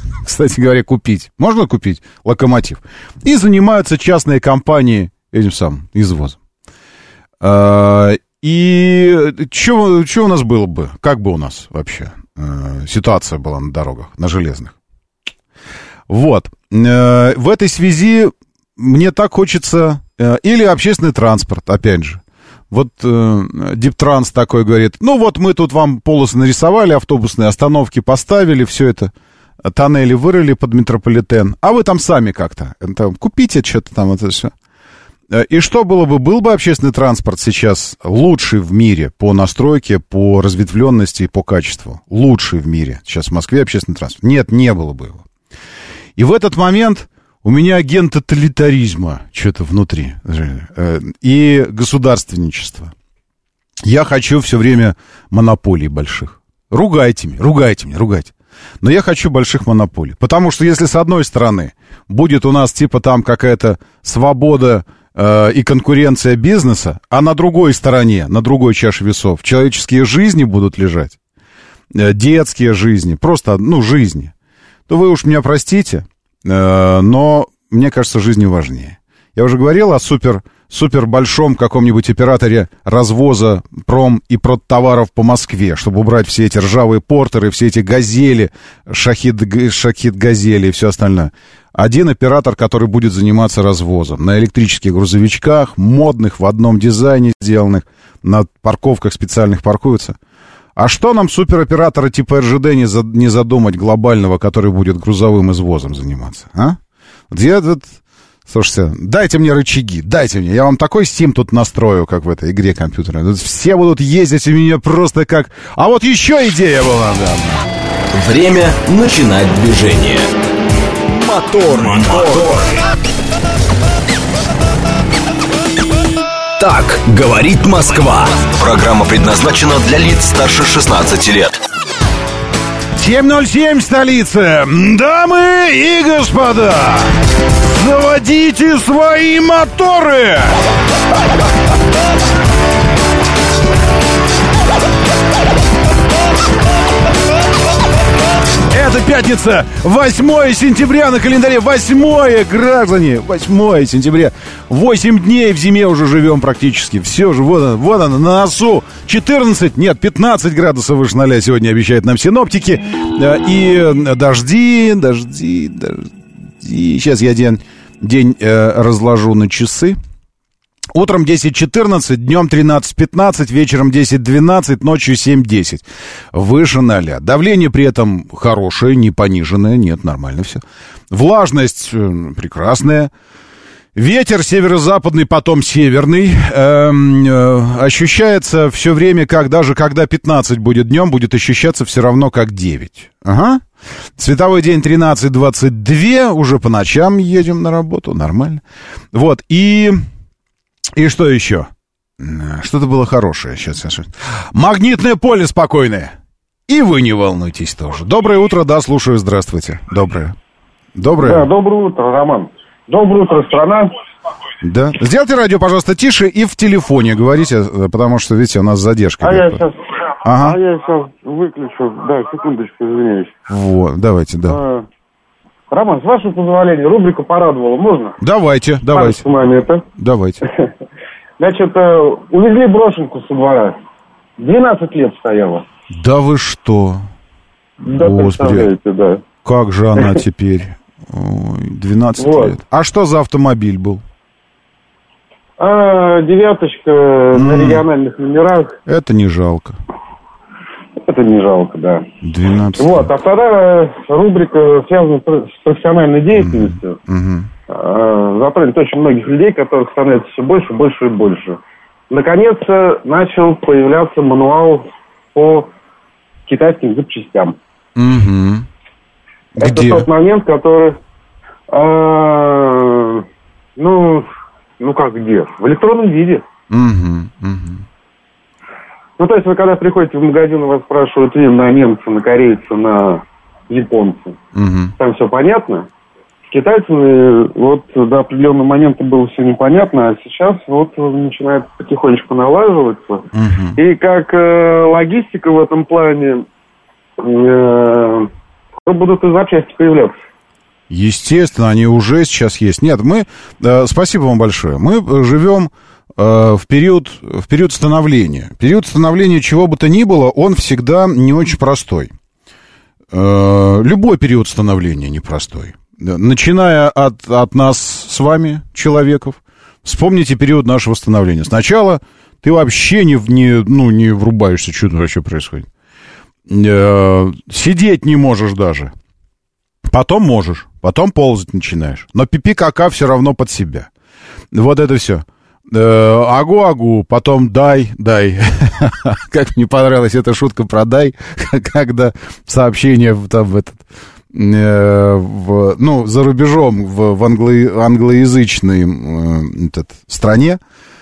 кстати говоря, купить. Можно купить локомотив. И занимаются частные компании этим самым извозом. И что у нас было бы? Как бы у нас вообще э, ситуация была на дорогах, на железных? Вот. Э, в этой связи мне так хочется... Э, или общественный транспорт, опять же. Вот э, Диптранс такой говорит, ну вот мы тут вам полосы нарисовали, автобусные остановки поставили, все это тоннели вырыли под метрополитен, а вы там сами как-то, там, купите что-то там, это все. И что было бы? Был бы общественный транспорт сейчас лучший в мире по настройке, по разветвленности и по качеству? Лучший в мире. Сейчас в Москве общественный транспорт. Нет, не было бы его. И в этот момент у меня агент тоталитаризма что-то внутри. И государственничество. Я хочу все время монополий больших. Ругайте меня, ругайте меня, ругайте. Но я хочу больших монополий. Потому что если с одной стороны будет у нас типа там какая-то свобода э, и конкуренция бизнеса, а на другой стороне, на другой чаше весов, человеческие жизни будут лежать, э, детские жизни, просто, ну, жизни, то вы уж меня простите, э, но мне кажется, жизни важнее. Я уже говорил о супер, супер большом каком-нибудь операторе развоза пром и продтоваров по Москве, чтобы убрать все эти ржавые портеры, все эти газели, шахид, шахид газели и все остальное. Один оператор, который будет заниматься развозом на электрических грузовичках, модных, в одном дизайне сделанных, на парковках специальных паркуются. А что нам супероператора типа РЖД не, за, не задумать глобального, который будет грузовым извозом заниматься, а? Я тут... Слушайте, дайте мне рычаги, дайте мне. Я вам такой стим тут настрою, как в этой игре компьютерной. Тут все будут ездить у меня просто как... А вот еще идея была, да. Время начинать движение. Мотор, мотор. Так говорит Москва. Программа предназначена для лиц старше 16 лет. 7.07 столица. Дамы и господа, заводите свои моторы. Это пятница, 8 сентября на календаре, 8 граждане, 8 сентября. 8 дней в зиме уже живем практически. Все же, вот он, вот он, на носу. 14, нет, 15 градусов выше 0 сегодня обещают нам синоптики. Э, И дожди, дожди, дожди. Сейчас я день, день э, разложу на часы. Утром 10-14, днем 13-15, вечером 10-12, ночью 7-10. Выше 0. Давление при этом хорошее, не пониженное. Нет, нормально все. Влажность э, прекрасная. Ветер северо-западный, потом северный. Эм, э, ощущается все время, как даже когда 15 будет днем, будет ощущаться все равно как 9. Ага. Световой день 13-22, уже по ночам едем на работу, нормально. Вот, и... И что еще? Что-то было хорошее. Сейчас, сейчас. Магнитное поле спокойное. И вы не волнуйтесь тоже. Доброе утро, да, слушаю, здравствуйте. Доброе. Доброе. Да, доброе утро, Роман. Доброе утро, страна. Да. Сделайте радио, пожалуйста, тише и в телефоне говорите, потому что, видите, у нас задержка. А я сейчас, Ага. а я сейчас выключу. Да, секундочку, извиняюсь. Вот, давайте, да. А, Роман, с вашего позволения, рубрика порадовала, можно? Давайте, давайте, это. давайте. Значит, э, увезли брошенку со двора. 12 лет стояла. Да вы что? Да, Господи. да. Как же она теперь? Ой, 12 Вот. лет. А что за автомобиль был? А, девяточка на М. региональных номерах. Это не жалко. Это не жалко, да. 12 Вот, а вторая рубрика связана с профессиональной деятельностью. Э, затронет очень многих людей, которых становится все больше, больше и больше. Наконец-то начал появляться мануал по китайским запчастям. Это Где? тот момент, который, э, ну, ну как где? В электронном виде. Мгм, мгм. Ну, то есть вы когда приходите в магазин, вас спрашивают и на немца, на корейца, на японца. Мгм. Там все понятно. С китайцами вот до определенного момента было все непонятно, а сейчас вот начинает потихонечку налаживаться. Мгм. И как э, логистика в этом плане э, будут и запчасти появляться. Естественно, они уже сейчас есть. Нет, мы, э, спасибо вам большое. Мы э, живем э, в период, в период становления. Период становления чего бы то ни было, он всегда не очень простой. Э, любой период становления непростой. Начиная от, от нас с вами, человеков, вспомните период нашего становления. Сначала ты вообще не, не, ну, не врубаешься, что тут вообще происходит. Э, сидеть не можешь даже. Потом можешь, потом ползать начинаешь. Но пипи кака все равно под себя. Вот это все. Агу-агу, потом дай, дай. Как мне понравилась эта шутка про дай, когда сообщение там в этот, э, в, ну, за рубежом, в, в англо- англоязычной э, этот, стране,